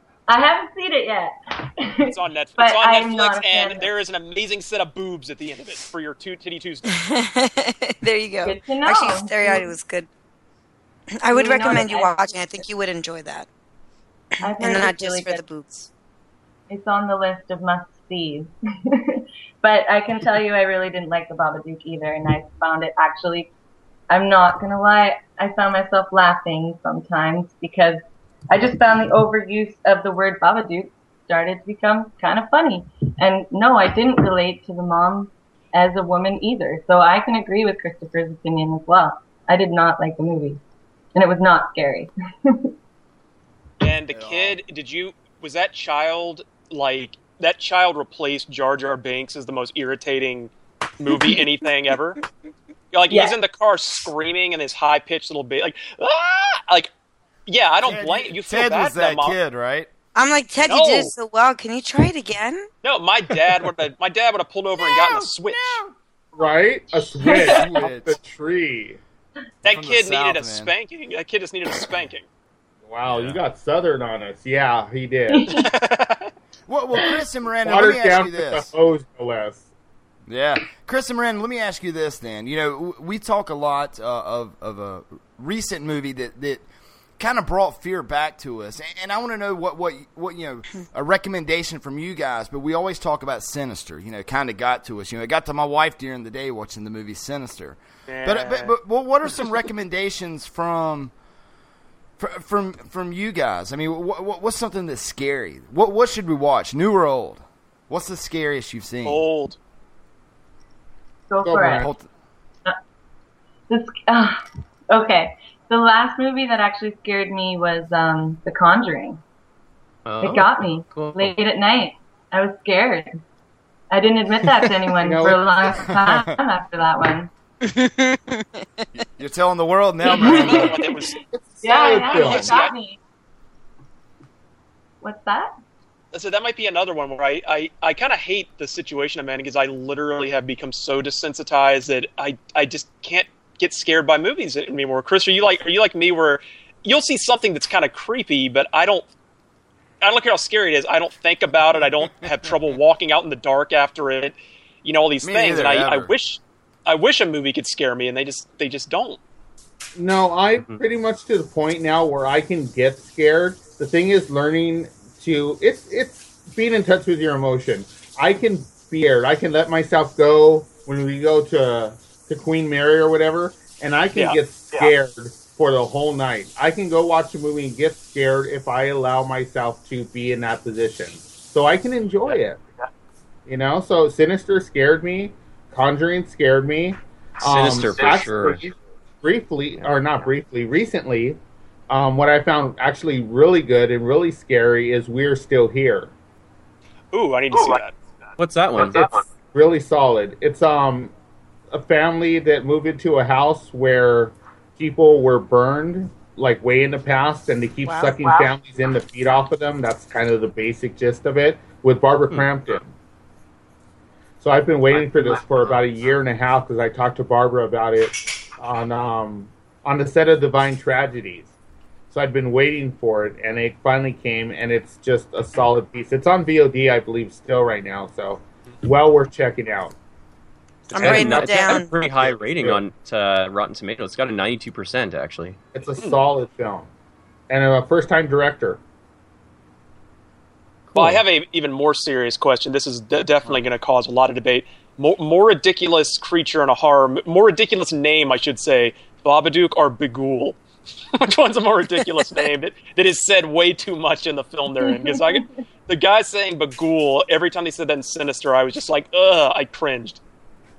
I haven't seen it yet. It's on Netflix. But it's on I'm Netflix, and there is an amazing set of boobs at the end of it for your two titty Tuesday. there you go. Good to know. Actually, Starry Eyes was good. I would You recommend you watching. I think you would enjoy that, I've and not just really for good. the boobs. It's on the list of must sees. but I can tell you, I really didn't like the Babadook either, and I found it actually. I'm not gonna lie, I found myself laughing sometimes because I just found the overuse of the word Babadook started to become kind of funny. And no, I didn't relate to the mom as a woman either. So I can agree with Christopher's opinion as well. I did not like the movie, and it was not scary. And the kid, did you? Was that child like that? Child replaced Jar Jar Binks as the most irritating movie anything ever. Like Yeah. he's in the car screaming in his high pitched little bit, like ah! like yeah. I don't Ted, blame you. Feel Ted bad was that mom. kid, right? I'm like Ted, you did it so well. Can you try it again? No, my dad would have. My dad would have pulled over and gotten a switch. Right? A switch off the tree. That From kid South, needed a man. spanking. That kid just needed a spanking. Wow, you got Southern on us. Yeah, he did. Well, well Chris and Miranda, let Watered me ask down you to this. the hose, no less. Yeah, Chris and Miranda, let me ask you this then. You know, we talk a lot uh, of of a recent movie that that kind of brought fear back to us, and I want to know what what what you know a recommendation from you guys. But we always talk about Sinister. You know, kind of got to us. You know, it got to my wife during the day watching the movie Sinister. But, but but well, what are some recommendations from? From from you guys, I mean, what, what, what's something that's scary? What what should we watch, new or old? What's the scariest you've seen? Old. Go Go, for Brian. it. Hold- This, uh, okay. The last movie that actually scared me was um, The Conjuring. Oh, It got me cool. late at night. I was scared. I didn't admit that to anyone You know for a long time after that one. You're telling the world now, Miranda. Was Yeah, yeah, it got me. What's that? So that might be another one where I, I, I kind of hate the situation I'm in because I literally have become so desensitized that I, I just can't get scared by movies anymore. Chris, are you like are you like me where you'll see something that's kind of creepy, but I don't I don't care how scary it is. I don't think about it. I don't have trouble walking out in the dark after it. You know all these Me things, neither, and I, I wish I wish a movie could scare me, and they just they just don't. No, I'm mm-hmm. pretty much to the point now where I can get scared. The thing is learning to it's it's being in touch with your emotion. I can be scared. I can let myself go when we go to to Queen Mary or whatever, and I can Yeah, get scared for the whole night. I can go watch a movie and get scared if I allow myself to be in that position. So I can enjoy it. You know, so Sinister scared me, Conjuring scared me. Sinister for actually, sure. Briefly, or not briefly, recently, um, what I found actually really good and really scary is We're Still Here. Ooh, I need to see that. What's that one? It's really solid. It's um a family that moved into a house where people were burned like way in the past and they keep Wow. sucking Wow. families in to feed off of them. That's kind of the basic gist of it with Barbara Hmm. Crampton. So I've been waiting for this for about a year and a half because I talked to Barbara about it on um on the set of Divine Tragedies. So I'd been waiting for it, and it finally came, and it's just a solid piece. It's on VOD, I believe, still right now. So well worth checking out. I'm It's writing got a- it it's got a down. pretty high rating on uh, Rotten Tomatoes. It's got a 92% actually. It's a solid film, and a first-time director. Well, I have a even more serious question. This is de- definitely going to cause a lot of debate. More, more ridiculous creature in a horror, more ridiculous name, I should say, Babadook or Bughuul. Which one's a more ridiculous name that, that is said way too much in the film they're in? Because I the guy saying Bughuul every time they said that in Sinister, I was just like, ugh, I cringed.